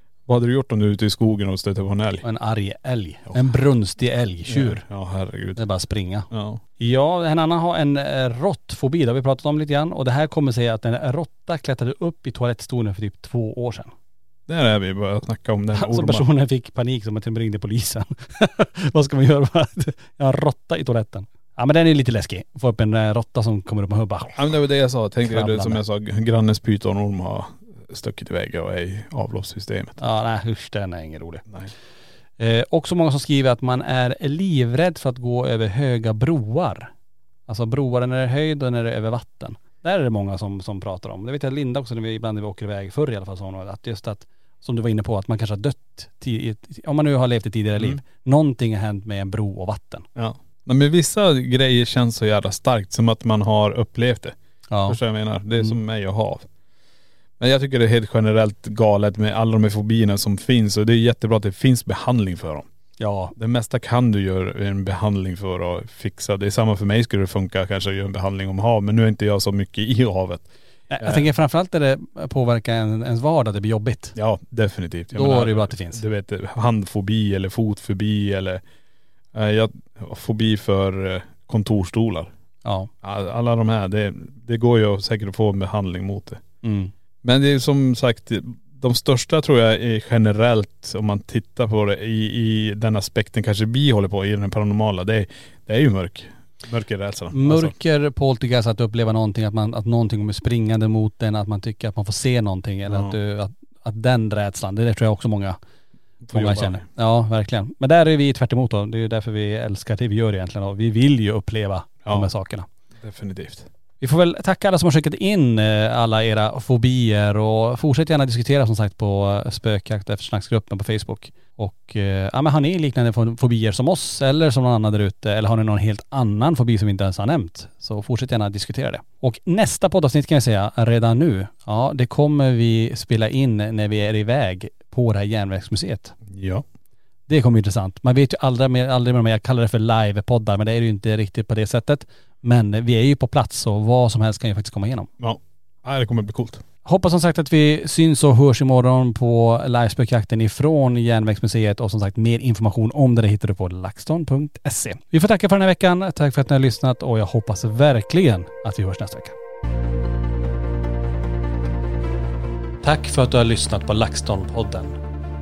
Vad hade du gjort om du är ute i skogen och stöter på en älg? Och en arg älg. En brunstig älgtjur. Ja Det herregud. är bara att springa. Ja. Ja, en annan har en eh, råttfobi. Det har vi pratat om lite grann. Och det här kommer säga att en råtta klättrade upp i toalettstolen för typ två år sedan. Där är vi började snacka om den Alltså ormar. personen fick panik som att de ringde polisen. Vad ska man göra? Jag har en råtta i toaletten. Ja men den är lite läskig. Få upp en eh, råtta som kommer upp och hubbar. Ja men det var det jag sa. Tänk dig det Kravla som med. jag sa, grannens pytonorm har stuckit iväg och är i avloppssystemet. Ja nej usch den är ingen rolig. Nej. Eh, också många som skriver att man är livrädd för att gå över höga broar. Alltså broar när det är höjd och när det är över vatten. Där är det många som, som pratar om. Det vet jag Linda också när vi, ibland när vi åker iväg, förr i alla fall sa hon att just att, som du var inne på, att man kanske har dött, ti- i- om man nu har levt ett tidigare liv. Någonting har hänt med en bro och vatten. Ja. Nej, men vissa grejer känns så jävla starkt som att man har upplevt det. Ja. Mm. Förstår du vad jag menar? Det är som mig och hav. Men jag tycker det är helt generellt galet med alla de här fobierna som finns och det är jättebra att det finns behandling för dem. Ja, Det mesta kan du göra en behandling för att fixa. Det är samma för mig skulle det funka kanske att göra en behandling om hav men nu är inte jag så mycket i havet. Nej, Jag tänker framförallt när det påverkar en- ens vardag, det blir jobbigt. Ja, definitivt. Jag Då menar, är det ju bra att det finns. Du vet, handfobi eller fotfobi eller.. eh, Jag har fobi för eh, kontorstolar. Ja. All- Alla de här, det, det går ju säkert att få en behandling mot det. Mm. Men det är som sagt, de största tror jag är generellt, om man tittar på det i, i den aspekten kanske vi håller på i den paranormala, det, är- det är ju mörk. Mörkerrädslan. Alltså, Mörker, poltergeist, att uppleva någonting, att, man, att någonting kommer springande mot den, att man tycker att man får se någonting eller Ja. att, du, att, att den rädslan, det tror jag också många, Får många jobba känner. Ja, verkligen. Men där är vi tvärt emot då. Det är ju därför vi älskar det vi gör egentligen och vi vill ju uppleva de här sakerna. definitivt. Vi får väl tacka alla som har skickat in eh, alla era fobier och fortsätt gärna diskutera som sagt på eh, spökjakt och eftersnacksgruppen på Facebook. Och eh, ja, men har ni liknande fo- fobier som oss eller som någon annan där ute eller har ni någon helt annan fobi som vi inte ens har nämnt så fortsätt gärna diskutera det. Och nästa poddavsnitt kan jag säga redan nu, ja det kommer vi spela in när vi är iväg på det här järnvägsmuseet. Ja. Det kommer bli intressant. Man vet ju aldrig med, aldrig med de här, jag kallar det för livepoddar, men det är ju inte riktigt på det sättet. Men vi är ju på plats och vad som helst kan ju faktiskt komma igenom. Ja. Nej, det kommer bli coolt. Hoppas som sagt att vi syns och hörs imorgon på livespökjakten ifrån Järnvägsmuseet och som sagt mer information om det där hittar du på laxton.se. Vi får tacka för den här veckan. Tack för att ni har lyssnat och jag hoppas verkligen att vi hörs nästa vecka. Tack för att du har lyssnat på LaxTon-podden.